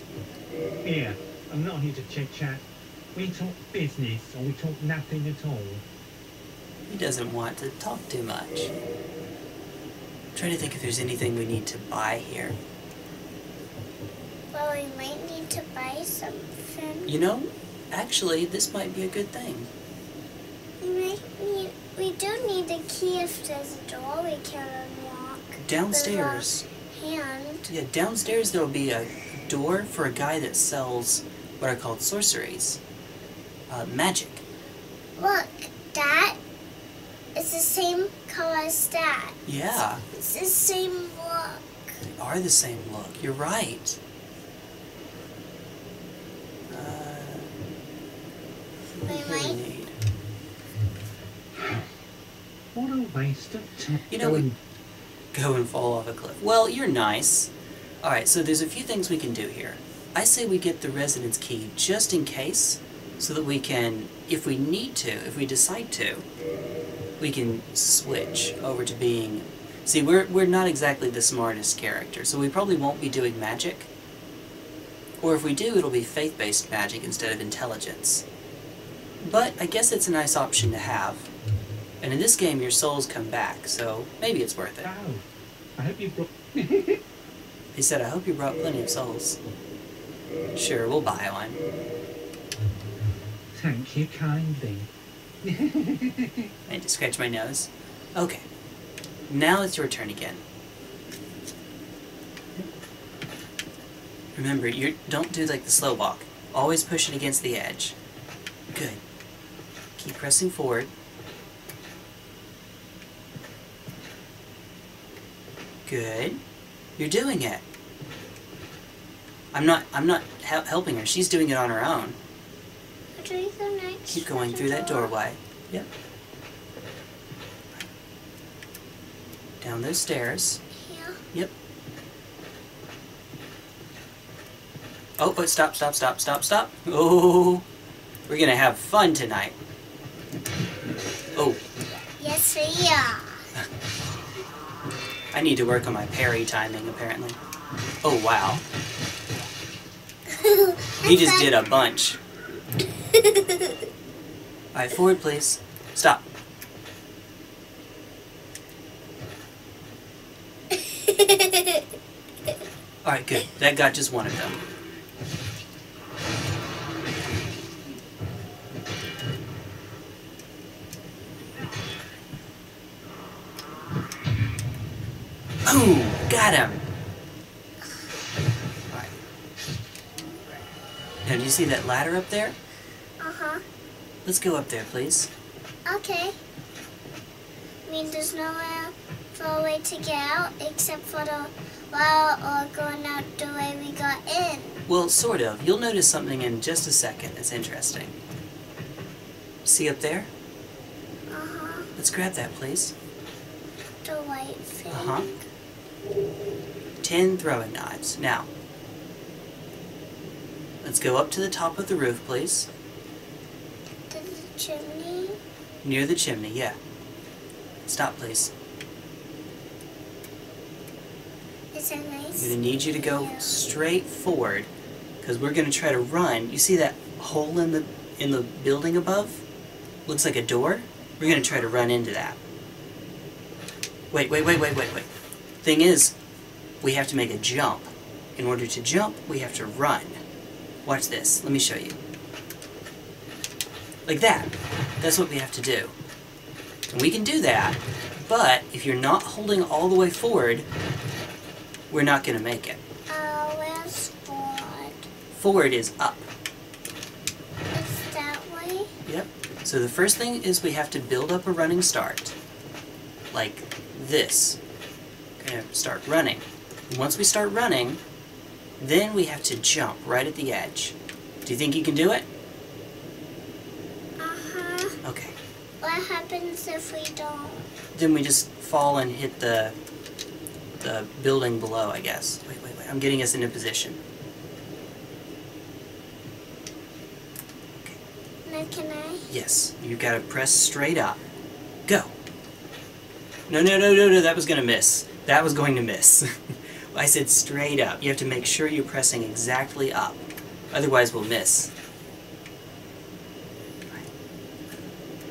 Here, I'm not here to chit chat. We talk business or we talk nothing at all. He doesn't want to talk too much. I'm trying to think if there's anything we need to buy here. Well, we might need to buy something. You know, actually, this might be a good thing. We might need. We do need a key if there's a door we can unlock. Downstairs. Hand. Yeah, downstairs there'll be a door for a guy that sells what are called sorceries. Uh, magic. Look, that. It's the same color as that. Yeah, It's the same look. they are the same look. You're right. Uh, We what do we might. need? What a waste of time. You know, we- Go and fall off a cliff. Well, you're nice. Alright, so there's a few things we can do here. I say we get the residence key just in case, so that we can, if we need to, if we decide to, we can switch over to being. See, we're, we're not exactly the smartest character, so we probably won't be doing magic. Or if we do, it'll be faith based magic instead of intelligence. But I guess it's a nice option to have. And in this game, your souls come back, so maybe it's worth it. Oh, I hope you brought. He said, I hope you brought plenty of souls. Sure, we'll buy one. Thank you kindly. I need to scratch my nose. Okay. Now it's your turn again. Remember, you don't do like the slow walk. Always push it against the edge. Good. Keep pressing forward. Good. You're doing it. I'm not. I'm not hel- helping her. She's doing it on her own. Where do we go next? Keep going through that doorway. Yep. Down those stairs. Here. Yep. Oh, but stop, stop, stop, stop, stop. Oh, we're gonna have fun tonight. Oh, Yes, we are. I need to work on my parry timing, apparently. Oh, wow. He just did a bunch. Alright, forward, please. Stop. Alright, good. That got just one of them. Boom! Got him! Now, do you see that ladder up there? Uh huh. Let's go up there, please. Okay. I mean, there's nowhere for a way to get out except for the well or going out the way we got in. Well, sort of. You'll notice something in just a second that's interesting. See up there? Uh-huh. Let's grab that, please. The white thing. Uh-huh. Ten throwing knives. Now, let's go up to the top of the roof, please. To the chimney. Near the chimney, yeah. Stop, please. A I'm gonna need you to go Yeah. straight forward, because we're gonna try to run. You see that hole in the in the building above? Looks like a door. We're gonna try to run into that. Wait, wait, wait, wait, wait, wait. Thing is, we have to make a jump. In order to jump, we have to run. Watch this. Let me show you. Like that. That's what we have to do. And we can do that, but if you're not holding all the way forward, we're not going to make it. Uh, where's Ford? Forward is up. It's that way. Yep. So the first thing is we have to build up a running start. Like this. Gonna start running. And once we start running, then we have to jump right at the edge. Do you think you can do it? Uh-huh. Okay. What happens if we don't? Then we just fall and hit the the building below, I guess. Wait, wait, wait. I'm getting us in a position. Now can I? Yes, you've got to press straight up. Go. No, no, no, no, no, that was going to miss. That was going to miss. I said straight up. You have to make sure you're pressing exactly up. Otherwise we'll miss.